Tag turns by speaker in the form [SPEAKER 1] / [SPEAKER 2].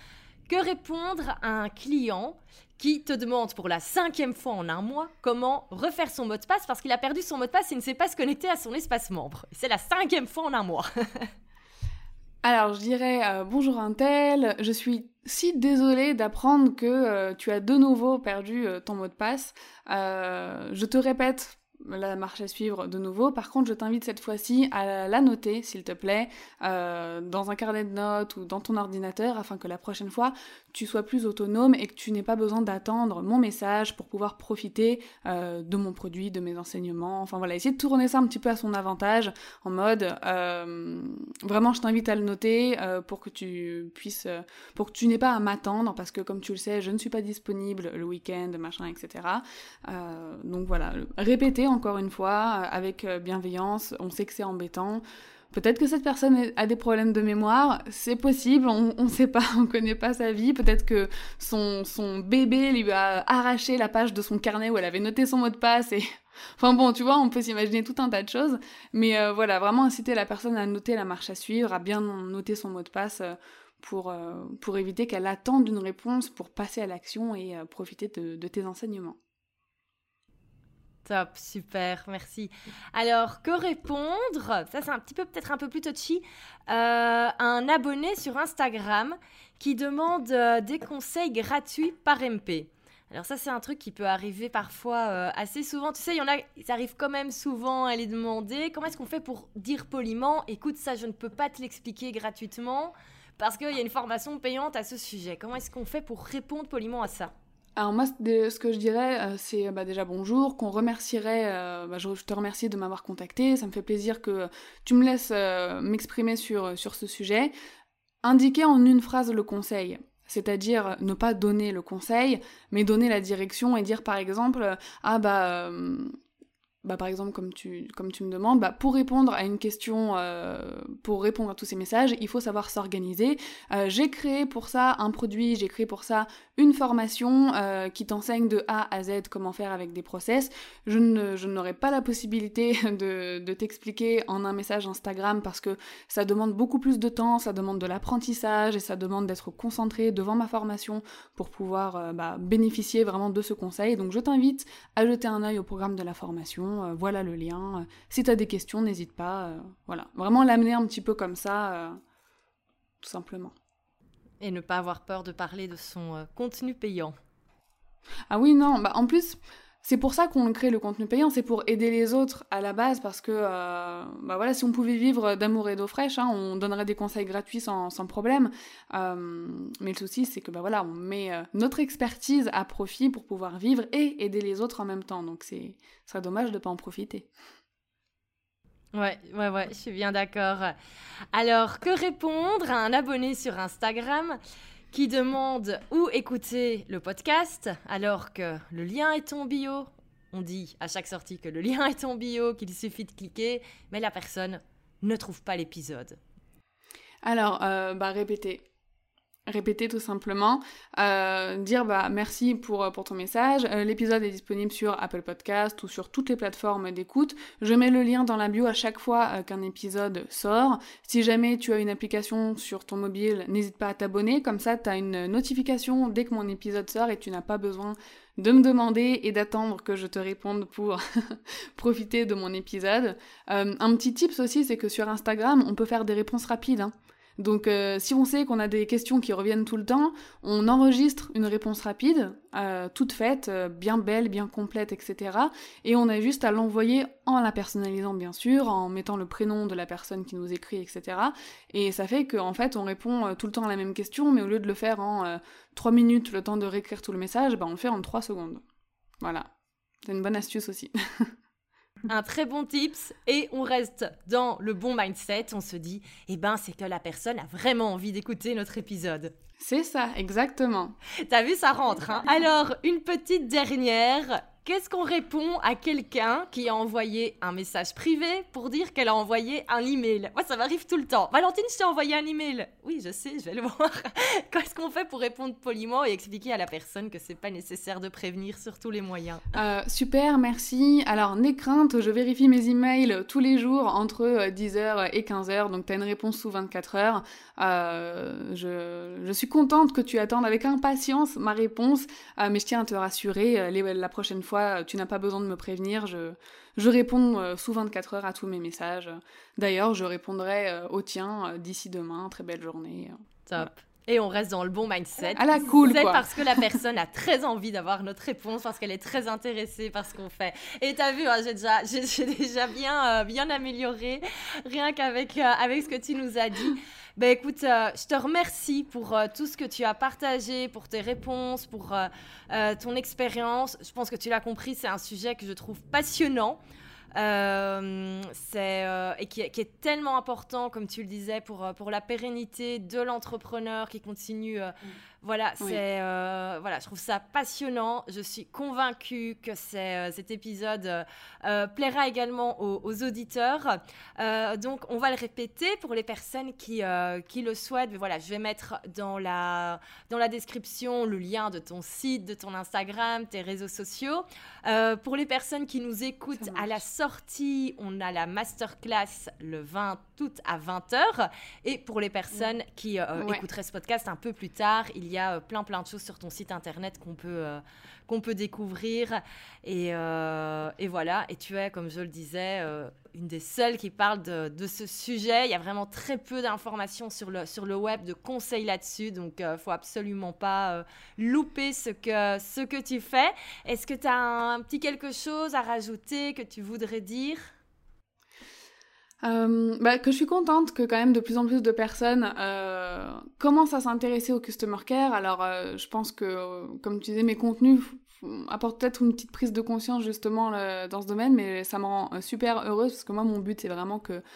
[SPEAKER 1] que répondre à un client qui te demande pour la cinquième fois en un mois comment refaire son mot de passe parce qu'il a perdu son mot de passe et ne sait pas se connecter à son espace membre. C'est la cinquième fois en un mois.
[SPEAKER 2] Alors je dirais euh, bonjour Intel, je suis si désolée d'apprendre que euh, tu as de nouveau perdu euh, ton mot de passe. je te répète la marche à suivre de nouveau. Par contre, je t'invite cette fois-ci à la noter, s'il te plaît, dans un carnet de notes ou dans ton ordinateur, afin que la prochaine fois, tu sois plus autonome et que tu n'aies pas besoin d'attendre mon message pour pouvoir profiter euh, de mon produit, de mes enseignements. Enfin voilà, essayer de tourner ça un petit peu à son avantage, en mode, euh, vraiment, je t'invite à le noter pour que tu puisses, pour que tu n'aies pas à m'attendre, parce que comme tu le sais, je ne suis pas disponible le week-end, machin, etc. donc voilà, répéter encore une fois, euh, avec euh, bienveillance. On sait que c'est embêtant. Peut-être que cette personne a des problèmes de mémoire, c'est possible, on ne sait pas, on connaît pas sa vie. Peut-être que son, bébé lui a arraché la page de son carnet où elle avait noté son mot de passe Enfin bon, tu vois, on peut s'imaginer tout un tas de choses, mais euh, voilà, vraiment inciter la personne à noter la marche à suivre, à bien noter son mot de passe euh, pour, euh, pour éviter qu'elle attende une réponse pour passer à l'action et profiter de tes enseignements.
[SPEAKER 1] Top, super, merci. Alors, que répondre? Ça, c'est un petit peu, peut-être un peu plus touchy. Euh, un abonné sur Instagram qui demande euh, des conseils gratuits par MP. Alors ça, c'est un truc qui peut arriver parfois euh, assez souvent. Tu sais, il y en a, ils arrivent quand même souvent à les demander. Comment est-ce qu'on fait pour dire poliment Écoute, ça, je ne peux pas te l'expliquer gratuitement parce qu'il y a une formation payante à ce sujet. Comment est-ce qu'on fait pour répondre poliment à ça?
[SPEAKER 2] Alors moi, ce que je dirais, euh, c'est bah, déjà bonjour, qu'on remercierait, euh, bah, je te remercie de m'avoir contacté, ça me fait plaisir que tu me laisses euh, m'exprimer sur, sur ce sujet. Indiquer en une phrase le conseil, c'est-à-dire ne pas donner le conseil, mais donner la direction et dire par exemple, ah bah bah, par exemple, comme tu, comme tu me demandes, bah, pour répondre à une question, euh, pour répondre à tous ces messages, il faut savoir s'organiser. Euh, j'ai créé pour ça un produit, j'ai créé pour ça une formation euh, qui t'enseigne de A à Z comment faire avec des process. Je, n'aurai pas la possibilité de, de t'expliquer en un message Instagram parce que ça demande beaucoup plus de temps, ça demande de l'apprentissage et ça demande d'être concentré devant ma formation pour pouvoir bah, bénéficier vraiment de ce conseil. Donc je t'invite à jeter un œil au programme de la formation euh, voilà le lien. Euh, si tu as des questions, n'hésite pas. Euh, voilà, vraiment l'amener un petit peu comme ça, tout simplement.
[SPEAKER 1] Et ne pas avoir peur de parler de son contenu payant.
[SPEAKER 2] Ah oui, non, bah en plus, c'est pour ça qu'on crée le contenu payant, c'est pour aider les autres à la base, parce que euh, bah voilà, si on pouvait vivre d'amour et d'eau fraîche, hein, on donnerait des conseils gratuits sans, sans problème. Euh, mais le souci, c'est que bah voilà, on met euh, notre expertise à profit pour pouvoir vivre et aider les autres en même temps. Donc c'est serait dommage de ne pas en profiter.
[SPEAKER 1] Ouais, ouais, ouais, je suis bien d'accord. Alors, que répondre à un abonné sur Instagram? Qui demande où écouter le podcast alors que le lien est en bio. On dit à chaque sortie que le lien est en bio, qu'il suffit de cliquer, mais la personne ne trouve pas l'épisode.
[SPEAKER 2] Alors, euh, bah répétez répéter tout simplement, euh, dire bah merci pour, euh, ton message. Euh, l'épisode est disponible sur Apple Podcast ou sur toutes les plateformes d'écoute. Je mets le lien dans la bio à chaque fois qu'un épisode sort. Si jamais tu as une application sur ton mobile, n'hésite pas à t'abonner. Comme ça, tu as une notification dès que mon épisode sort et tu n'as pas besoin de me demander et d'attendre que je te réponde pour profiter de mon épisode. un petit tips aussi, c'est que sur Instagram, on peut faire des réponses rapides. Hein. Donc euh, si on sait qu'on a des questions qui reviennent tout le temps, on enregistre une réponse rapide, euh, toute faite, euh, bien belle, bien complète, etc. Et on a juste à l'envoyer en la personnalisant bien sûr, en mettant le prénom de la personne qui nous écrit, etc. Et ça fait qu'en fait on répond tout le temps à la même question, mais au lieu de le faire en 3 minutes, le temps de réécrire tout le message, bah, on le fait en 3 secondes. Voilà. C'est une bonne astuce aussi.
[SPEAKER 1] un très bon tips et on reste dans le bon mindset. On se dit, eh ben, c'est que la personne a vraiment envie d'écouter notre épisode.
[SPEAKER 2] C'est ça, exactement.
[SPEAKER 1] T'as vu, ça rentre. Hein Alors, une petite dernière. Qu'est-ce qu'on répond à quelqu'un qui a envoyé un message privé pour dire qu'elle a envoyé un email? Moi, ça m'arrive tout le temps. Valentine, je t'ai envoyé un email. Oui, je sais, je vais le voir. Qu'est-ce qu'on fait pour répondre poliment et expliquer à la personne que c'est pas nécessaire de prévenir sur tous les moyens?
[SPEAKER 2] Euh, Super, merci. Alors, n'aie crainte, je vérifie mes emails tous les jours entre 10h euh, et 15h, donc tu as une réponse sous 24 heures. Euh, je, je, suis contente que tu attendes avec impatience ma réponse, mais je tiens à te rassurer, la prochaine fois, tu n'as pas besoin de me prévenir, je, je réponds euh, sous 24 heures à tous mes messages. D'ailleurs, je répondrai euh, au tien euh, d'ici demain. Très belle journée.
[SPEAKER 1] Top. Et on reste dans le bon mindset.
[SPEAKER 2] À la cool,
[SPEAKER 1] quoi. parce que la personne a très envie d'avoir notre réponse, parce qu'elle est très intéressée par ce qu'on fait. Et t'as vu, hein, j'ai déjà, j'ai, déjà bien, bien amélioré, rien qu'avec avec ce que tu nous as dit. Ben écoute, euh, je te remercie pour euh, tout ce que tu as partagé, pour tes réponses, pour euh, ton expérience. Je pense que tu l'as compris, c'est un sujet que je trouve passionnant. c'est et qui, est tellement important, comme tu le disais, pour, pour la pérennité de l'entrepreneur qui continue Voilà, c'est euh, voilà, je trouve ça passionnant. Je suis convaincue que c'est, cet épisode plaira également aux, auditeurs. donc, on va le répéter pour les personnes qui, qui le souhaitent. Mais voilà, je vais mettre dans la, dans la description le lien de ton site, de ton Instagram, tes réseaux sociaux. pour les personnes qui nous écoutent à la sortie, on a la masterclass le 20 août à 20h. Et pour les personnes qui écouteraient ce podcast un peu plus tard, il y a euh, plein plein de choses sur ton site internet qu'on peut, euh, qu'on peut découvrir. Et, euh, et, voilà, et tu es, comme je le disais, une des seules qui parle de, de, ce sujet. Il y a vraiment très peu d'informations sur le, sur le web, de conseils là-dessus, donc il ne faut absolument pas louper ce que, ce que tu fais. Est-ce que tu as un petit quelque chose à rajouter que tu voudrais dire?
[SPEAKER 2] Euh, bah, que je suis contente que quand même de plus en plus de personnes euh, commencent à s'intéresser au customer care. Alors euh, je pense que, comme tu disais, mes contenus apportent peut-être une petite prise de conscience justement dans ce domaine, mais ça me rend super heureuse parce que moi mon but c'est vraiment que